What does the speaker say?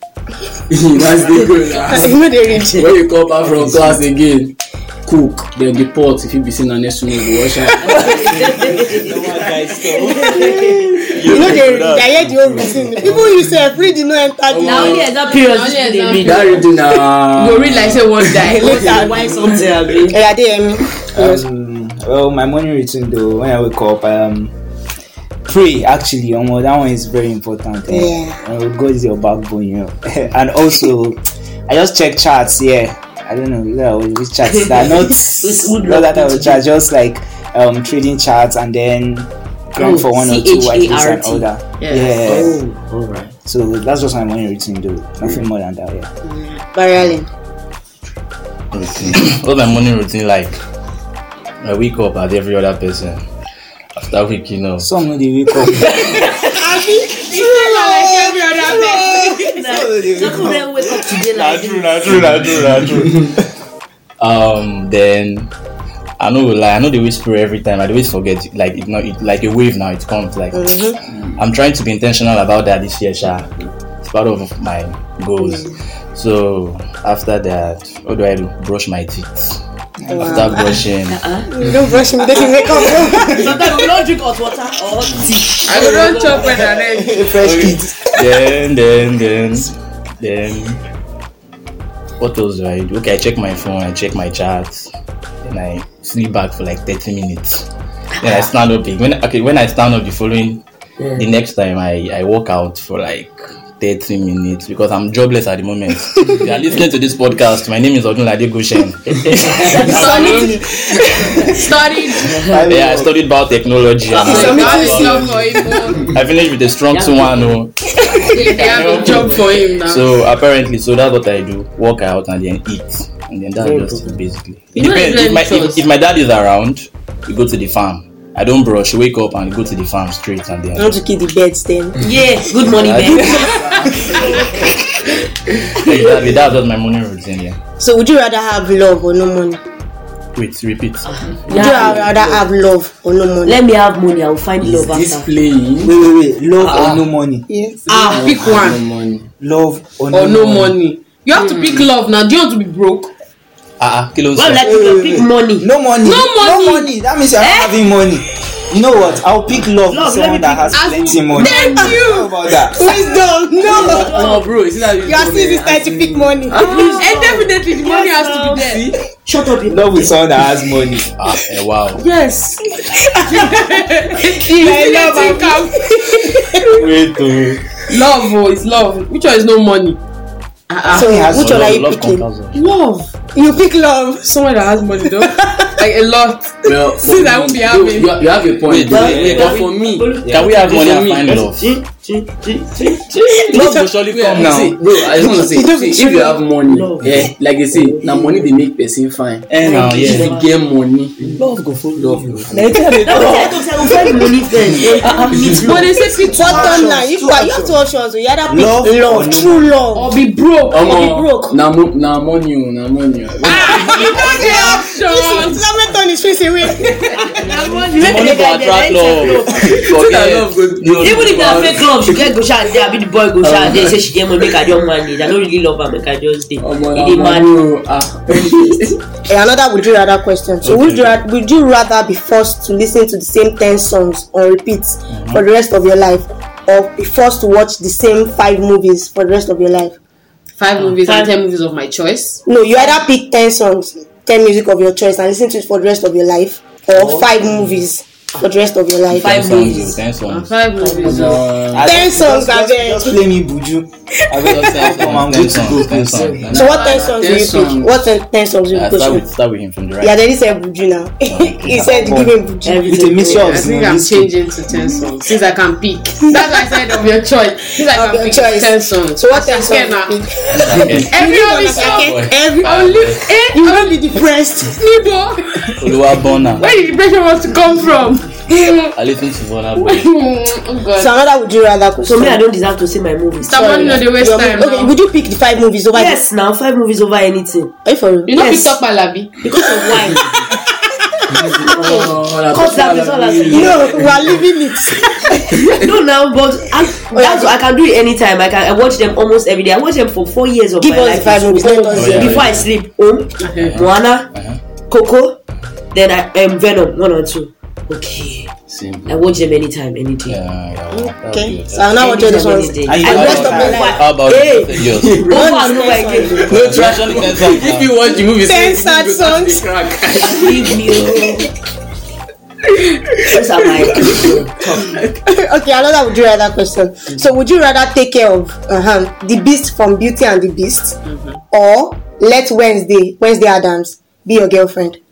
that's the goal ah. You know they reach. when you come back from class again cook then the pot if you be say na next week you go wash am You know they reach. I hear the whole routine. People you say free did not enter the Now only exam period people Only exam dey read. that reading na. Go read like say one die. later. Why something abi? Yeah, they um, yes. Um, well, my morning routine though, when I wake up, um, pray actually. Um, that one is very important. eh. Yeah. Uh, God is your backbone, you know. and also, I just check charts. Yeah, I don't know yeah, well, which charts that not Which would not that not type of be- charts, just like um trading charts and then going Oh, for one or two white lists and CHART. all that. Yeah. Yeah. Oh, all right. So that's just my morning routine though. Nothing more than that. Yeah. Barreling. routine. What's my morning routine like? I wake up as every other person. After waking up, Some know they wake up. People don wake up today like this. na true, na true, na true. um, then I know, like I know, they whisper every time. I always forget. Like it, not it, like a wave now. It comes. Like I'm trying to be intentional about that this year, Sha. It's part of my goals. So after that, what do I do? Brush my teeth. After brushing, You don't brush me, then you make up. Sometimes we don drink hot water or hot tea. I go don chop when I ready. Fresh kids. then, then, then, then. What else do I do? Okay, I check my phone. I check my charts. Then I sleep back for like 30 minutes. Then I stand up. big. When okay, when I stand up the following, the next time I I walk out for like. 30 minutes because I'm jobless at the moment. if you are listening to this podcast, my name is Odunlade Goshen. Studied. Studied. yeah, I studied biotechnology. and Oh I- my God, job for him. I finished with a strong 2-1. oh. oh. They have a job for him now. So apparently, so that's what I do: walk out and then eat, and then that's just it, basically. It You know, depends. If my, it's very if, if my dad is around, we go to the farm. I don't brush, wake up and go to the farm straight, and I then want to kill the birds then. Yeah, good morning, Ben. exactly that's just my morning routine. Yeah. So would you rather have love or no money? Wait, repeat. Would you rather have love or no money? Let me have money, I will find love This after. playing. Wait, wait, wait. Love or no money? Yes. ah, pick No one money. Love or no, or no money. You have to pick love now. Do you want to be broke? Ah, uh, kilo. Why would I pick, I pick money? No money. No money. Eh? No money. That means you're not having money. You know what? I'll pick love. Love, for let me someone that has As- plenty money. Thank How you. about that? Wisdom. No. No, bro, you see that You are still this time to pick money. And definitely the money has to be there. Shut up, you Love with someone that has money. Ah, eh, wow. Yes. You love see that thing come. Wait, oh. Love, oh, it's love. Which one is no money? So which Oh, one are love- you love picking? compels us. Love. You pick love. Someone that has money, though. like a lot. Well, for Since I me- won't be no, having- You, you have a point. Wait, but- wait, wait, but wait. for me, Can we have money and Me. find love? Love will surely Yeah, come now. see, bro, I just want to It say, doesn't see, if you have money, Love. yeah, like they say, now money they make person fine. Eh, now, If yeah. you get money, Love go full love. I will I will find money first. Then I will meet But love. they say pick What one turn now? If you are- you have two options, you either pick Love or love, no true love. or be broke. um, be broke. now, now money, now money. Options. Someone turn his face away. Money go attract love. love go- Even if na Forget. fake love, she get go shout there, abi the boy go shout there, say she get money, make I just manage. I no really love am, make I just dey. Omo, E now money, dey mad. oh, ah. Eh, another would you rather question. So would you ra- would you rather be forced to listen to the same ten songs on repeat Mm-hmm. for the rest of your life, or be forced to watch the same five movies for the rest of your life? Five movies Five. and ten movies of my choice. No, you either pick ten songs, ten music of your choice, and listen to it for the rest of your life, or five movies for the rest of your life. Ten Five songs, movies. ten songs. Ah, Five movies. of- Uh, I Ten just- songs, just- abeg. Just play me, Buju. I will Just ten just come and songs, ten go to songs, ten Brooklyn. songs. So what ten songs ten will you pick? songs. What ten, ten songs will you Yeah, start pick? with start with him from the right. Yeah, then he said Buju now. he said give him Buju. With a mixture of I think I'm changing to ten songs since I can pick. That's why I said of your choice. Since I Of can your pick choice. ten songs. So what ten songs Scared will you now. pick? Okay. Every other Scared. song. Every Uh, I'll leave. Eh, you I'll won't leave. be depressed. Nibo. Oluwabona. Where did depression want to come from? I listen to Burna Boy. oh God. So another would you rather So question. me, I don't deserve to see my movies. Someone know the waste Your time. mo- okay, now. would you pick the five movies over? Yes, now five movies over anything. The, are you for real? You know, Yes. picked up my labi. Because of why? oh, that Cut that with person, all I love you. that. No, we are leaving it. No, now, but Oh, I, that's, I can do it anytime. I can I watch them almost every day. I watch them for four years of Give my us life. Oh, the five movies. Let us Uh-huh. yeah. hear. before I sleep, Om, Moana, Coco, then I um, Venom one or two. Okay, Same. I watch them anytime, anytime. Yeah, yeah, yeah. That was Okay, good. so I'll now watch all these ones. Anytime, And you anytime. I know watch that- them over, How about Hey. you? yours? over and over again. No trash on the ten songs. If now. you watch the movie, Ten you sad go to the songs. crack. Leave me alone. Those are my okay, another would you rather question. So would you rather take care of uh-huh, the beast from Beauty and the Beast, or let Wednesday Wednesday Adams be your girlfriend?